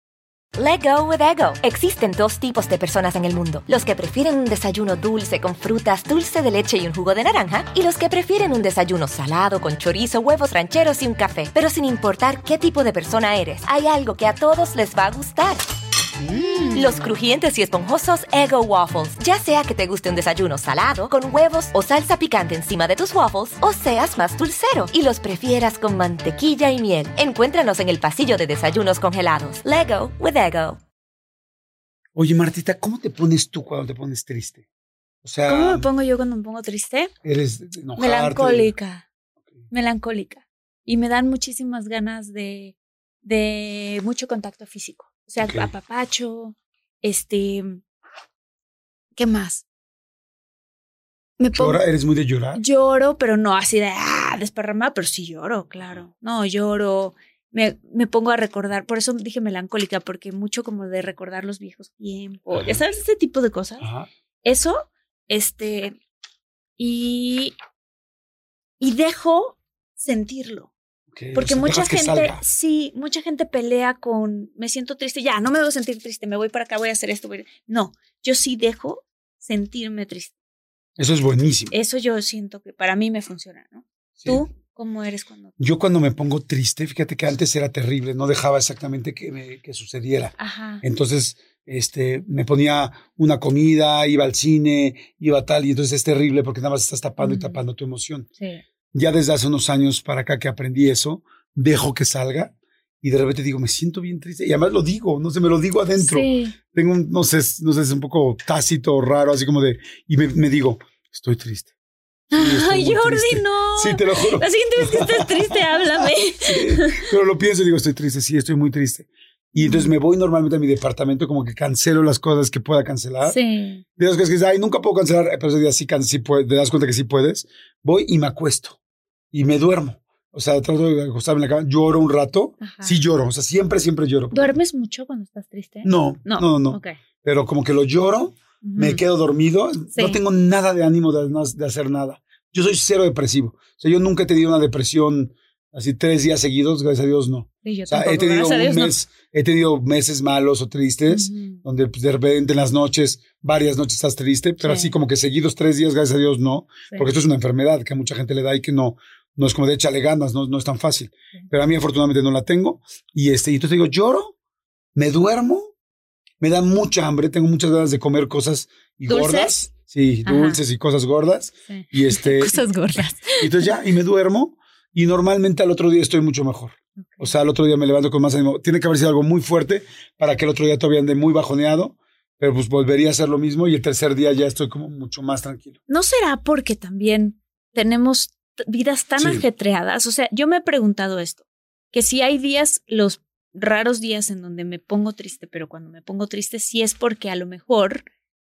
Let go with ego. Existen dos tipos de personas en el mundo: los que prefieren un desayuno dulce con frutas, dulce de leche y un jugo de naranja, y los que prefieren un desayuno salado con chorizo, huevos rancheros y un café. Pero sin importar qué tipo de persona eres, hay algo que a todos les va a gustar. Los crujientes y esponjosos Ego Waffles. Ya sea que te guste un desayuno salado, con huevos o salsa picante encima de tus waffles, o seas más dulcero y los prefieras con mantequilla y miel. Encuéntranos en el pasillo de desayunos congelados. Lego with Ego. Oye, Martita, ¿cómo te pones tú cuando te pones triste? O sea, ¿Cómo me pongo yo cuando me pongo triste? eres enojarte. Melancólica. Melancólica. Y me dan muchísimas ganas de, de mucho contacto físico. O sea, Ok. apapacho, este. ¿Qué más? Me pongo, Llora, ¿Eres muy de llorar? lloro, pero no así de ah, desparramada, pero sí lloro, claro. No, lloro. Me, me pongo a recordar, por eso dije melancólica, porque mucho como de recordar los viejos tiempos. Ajá. Ya sabes, ese tipo de cosas. Ajá. Eso, este, y, y dejo sentirlo. Porque mucha gente, sí, mucha gente pelea con, me siento triste, ya, no me debo sentir triste, me voy para acá, voy a hacer esto. voy a-". No, yo sí dejo sentirme triste. Eso es buenísimo. Eso yo siento que para mí me funciona, ¿no? Sí. ¿Tú cómo eres cuando... Yo cuando me pongo triste, fíjate que antes era terrible, no dejaba exactamente que, me, que sucediera. Ajá. Entonces, este, me ponía una comida, iba al cine, iba tal, y entonces es terrible porque nada más estás tapando y tapando tu emoción. Sí. Ya desde hace unos años para acá que aprendí eso, dejo que salga y de repente digo, me siento bien triste. Y además lo digo, no sé, me lo digo adentro. Sí. Tengo un, no sé, no sé, es un poco tácito, raro, así como de, y me, me digo, estoy triste. Sí, Ay, Jordi, triste. no. Sí, te lo juro. La siguiente vez que estés triste, háblame. Sí, pero lo pienso y digo, estoy triste, sí, estoy muy triste. Y entonces me voy normalmente a mi departamento, como que cancelo las cosas que pueda cancelar. Sí. De las cosas que dices, ay, nunca puedo cancelar, pero ese día sí, can- sí puedes, te das cuenta que sí puedes. Voy y me acuesto y me duermo. O sea, trato de acostarme en la cama, lloro un rato. Ajá. Sí lloro, o sea, siempre, siempre lloro. ¿Duermes mucho cuando estás triste? No, no, no, no. Ok. Pero como que lo lloro, me Ujú. quedo dormido, Sí. no tengo nada de ánimo de, de hacer nada. Yo soy cero depresivo. O sea, yo nunca he tenido una depresión así tres días seguidos, gracias a Dios, no. Sí, yo O sea, he tampoco, tenido gracias a un Dios, no. mes, he tenido meses malos o tristes, Ujú. donde pues, de repente en las noches, varias noches estás triste, pero Sí. así como que seguidos tres días, gracias a Dios, no. Porque esto es una enfermedad que a mucha gente le da y que no, no es como de échale ganas, no, no es tan fácil. Pero a mí afortunadamente no la tengo. Y este, y entonces digo, lloro, me duermo, me da mucha hambre, tengo muchas ganas de comer cosas y ¿Dulces? gordas. Sí, Ajá. dulces y cosas gordas. Sí. Y este, Cosas gordas. y entonces ya, y me duermo. Y normalmente al otro día estoy mucho mejor. O sea, al otro día me levanto con más ánimo. Tiene que haber sido algo muy fuerte para que el otro día todavía ande muy bajoneado, pero pues volvería a hacer lo mismo y el tercer día ya estoy como mucho más tranquilo. ¿No será porque también tenemos vidas tan Sí. ajetreadas? O sea, yo me he preguntado esto, que si hay días, los raros días en donde me pongo triste, pero cuando me pongo triste sí es porque a lo mejor